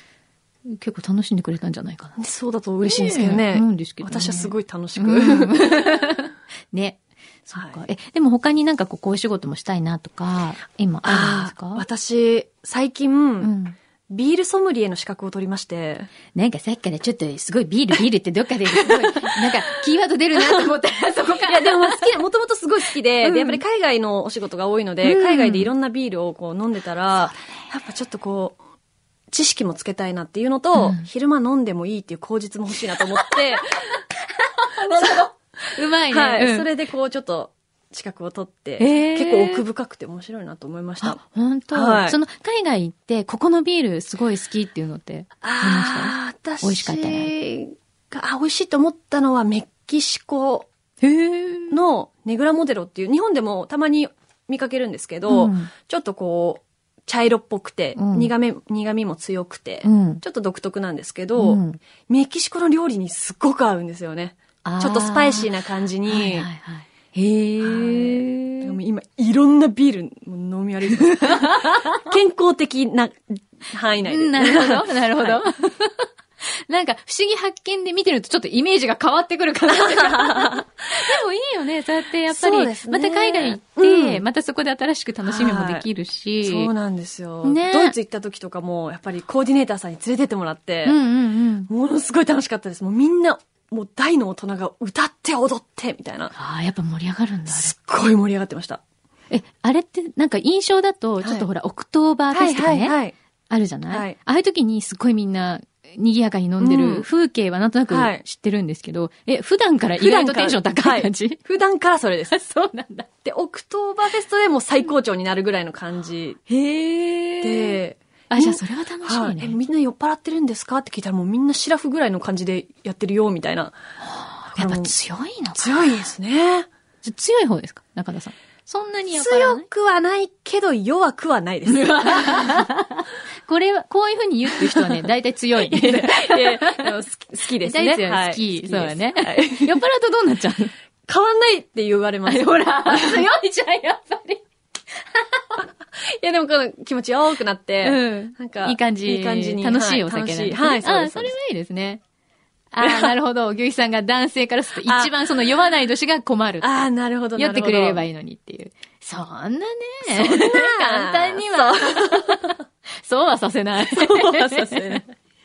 結構楽しんでくれたんじゃないかな。そうだと嬉しいんですけどね。え思うんですけどね私はすごい楽しく。 うんね。そっか、はえ、でも他になんかこうこういう仕事もしたいなとか、今あるんですかあー私、最近、うん。ビールソムリエの資格を取りまして。なんかさっきからちょっとすごいビールビールってどっかです ごい、なんかキーワード出るなと思ったらそこかいら。や、でも好きで、もともとすごい好きで、うんで、やっぱり海外のお仕事が多いので、うん海外でいろんなビールをこう飲んでたら、やっぱちょっとこう、知識もつけたいなっていうのと、うん昼間飲んでもいいっていう口実も欲しいなと思 って、うまいね。はい、うんそれでこうちょっと資格を取って、へー結構奥深くて面白いなと思いました。あ、本当、はいその海外行って、ここのビールすごい好きっていうのってああー、私美味しかったなが、あ、美味しいと思ったのはメキシコりましたへえ。のネグラモデロっていう、日本でもたまに見かけるんですけど、うんちょっとこう、茶色っぽくて、うん苦め、苦味も強くて、うん。ちょっと独特なんですけど、うんメキシコの料理にすごく合うんですよね。ちょっとスパイシーな感じーに。はいはいはい、へえ、でも今、いろんなビールも飲み歩いて ます。健康的な範囲内で。なるほど、なるほど。 なんか、不思議発見で見てるとちょっとイメージが変わってくるかなって。で もいいよね、そうやってやっぱり、そうですまねた海外行って、うんまたそこで新しく楽しみもできるし。そうなんですよ、ねドイツ行った時とかも、やっぱりコーディネーターさんに連れてってもらって、うんうんうん。ものすごい楽しかったです。もうみんな、もう大の大人が歌って踊って、みたいな。ああ、やっぱ盛り上がるんだ、あれ。すっごい盛り上がってました。え、あれって、なんか印象だと、ちょっとほら、オクトーバーフェスとかね、い。あるじゃない、はいああいう時にすっごいみんな、賑やかに飲んでうるん風景はなんとなくはい知ってるんですけど、え、普段から意外とテンション高い感じ、普段からそれです。あ そうなんだ。で、オクトーバーフェストでもう最高潮になるぐらいの感じへえ。で、あ、じゃあそれは楽しはいいえね。みんな酔っ払ってるんですかって聞いたらもうみんなシラフぐらいの感じでやってるよ、みたいな。やっぱ強いのか。強いですね。じゃ強い方ですか中田さん。そんなにやっぱり。 強くはないけど弱くはないです。これは、こういうふうに言うっていう人 はね、大体強い。で好き好きで大すね。体強い。はい好き。ですそうだね。はい酔っ払うとどうなっちゃうの変わんないって言われます。 ほら、強いじゃん、やっぱり。いや、でもこの気持ちよくなって、うん。なんか、いい感じ。いい感じに。楽しいはお酒な楽んですしいね。はい、そうであ、す。それはいいですね。ああ、なるほど。牛肥さんが男性からすると、一番その酔わない年が困る。ああー、なるほど、酔ってくれればいい。いいのにっていう。そんなね。 簡単には。そうはさせない。そう はさせない。